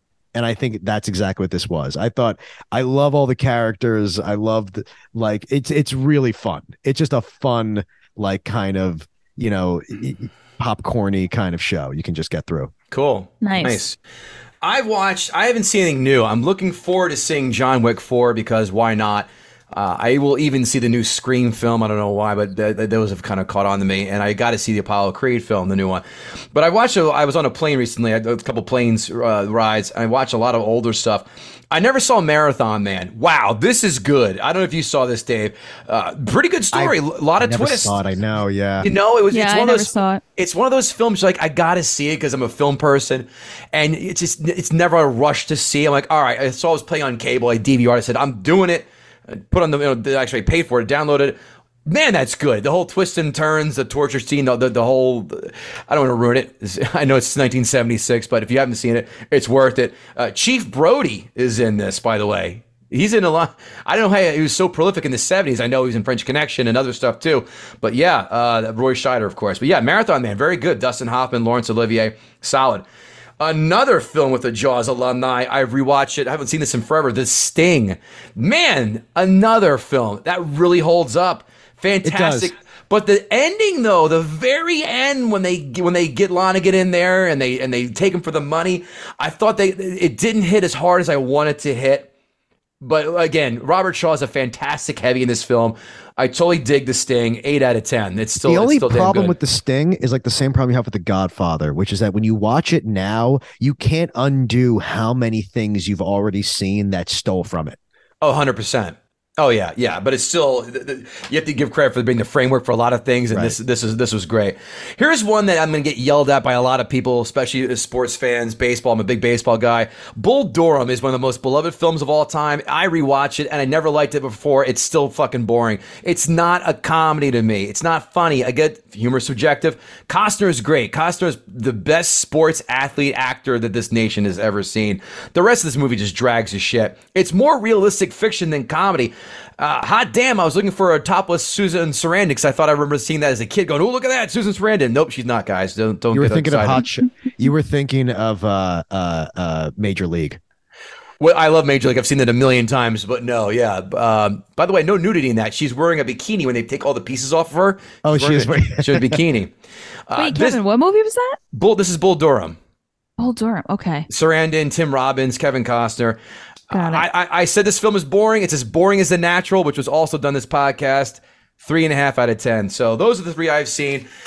And I think that's exactly what this was. I thought I love all the characters. I loved like it's it's really fun. It's just a fun like kind of, you know, popcorny kind of show you can just get through. Cool. Nice. Nice. I've watched. I haven't seen anything new. I'm looking forward to seeing John Wick 4 because why not? Uh, I will even see the new Scream film. I don't know why, but th- th- those have kind of caught on to me. And I got to see the Apollo Creed film, the new one. But I watched. A, I was on a plane recently. I had a couple planes uh, rides. And I watched a lot of older stuff. I never saw Marathon Man. Wow, this is good. I don't know if you saw this, Dave. Uh, pretty good story. A lot of I never twists. saw it. I know. Yeah. You know, it was. Yeah, it's I one never of those, saw it. It's one of those films like I gotta see it because I'm a film person, and it's just it's never a rush to see. I'm like, all right, I saw it was playing on cable. I DVR. I said, I'm doing it. Put on the you know, actually paid for it, downloaded it. Man, that's good. The whole twists and turns, the torture scene, the the, the whole. I don't want to ruin it. I know it's 1976, but if you haven't seen it, it's worth it. Uh, Chief Brody is in this, by the way. He's in a lot. I don't know how he was so prolific in the 70s. I know he was in French Connection and other stuff too. But yeah, uh, Roy Scheider, of course. But yeah, Marathon Man, very good. Dustin Hoffman, Laurence Olivier, solid. Another film with the Jaws alumni. I've rewatched it. I haven't seen this in forever. The Sting. Man, another film that really holds up. Fantastic. But the ending, though, the very end when they when they get Lonnegan in there and they and they take him for the money, I thought they it didn't hit as hard as I wanted to hit. But again, Robert Shaw is a fantastic heavy in this film. I totally dig the Sting. Eight out of ten. It's still the only it's still problem with the Sting is like the same problem you have with the Godfather, which is that when you watch it now, you can't undo how many things you've already seen that stole from it. Oh, 100%. Oh yeah, yeah, but it's still you have to give credit for being the framework for a lot of things, and this this is this was great. Here's one that I'm going to get yelled at by a lot of people, especially as sports fans, baseball. I'm a big baseball guy. Bull Durham is one of the most beloved films of all time. I rewatch it, and I never liked it before. It's still fucking boring. It's not a comedy to me. It's not funny. I get humor subjective. Costner is great. Costner is the best sports athlete actor that this nation has ever seen. The rest of this movie just drags his shit. It's more realistic fiction than comedy. Uh, hot damn, I was looking for a topless Susan Sarandon because I thought I remember seeing that as a kid going, oh, look at that, Susan Sarandon. Nope, she's not, guys. Don't, don't You were get thinking excited. of hot. Sh- you were thinking of uh, uh, uh, Major League. Well, I love Major League. I've seen that a million times, but no, yeah. Um, by the way, no nudity in that. She's wearing a bikini when they take all the pieces off of her. Oh, She's she is wearing a- wearing- she has a bikini. Uh, Wait, this, Kevin, what movie was that? Bull, this is Bull Durham. Oh, Durham. Okay. Sarandon, Tim Robbins, Kevin Costner. I, I, I said this film is boring. It's as boring as The Natural, which was also done this podcast. Three and a half out of ten. So those are the three I've seen.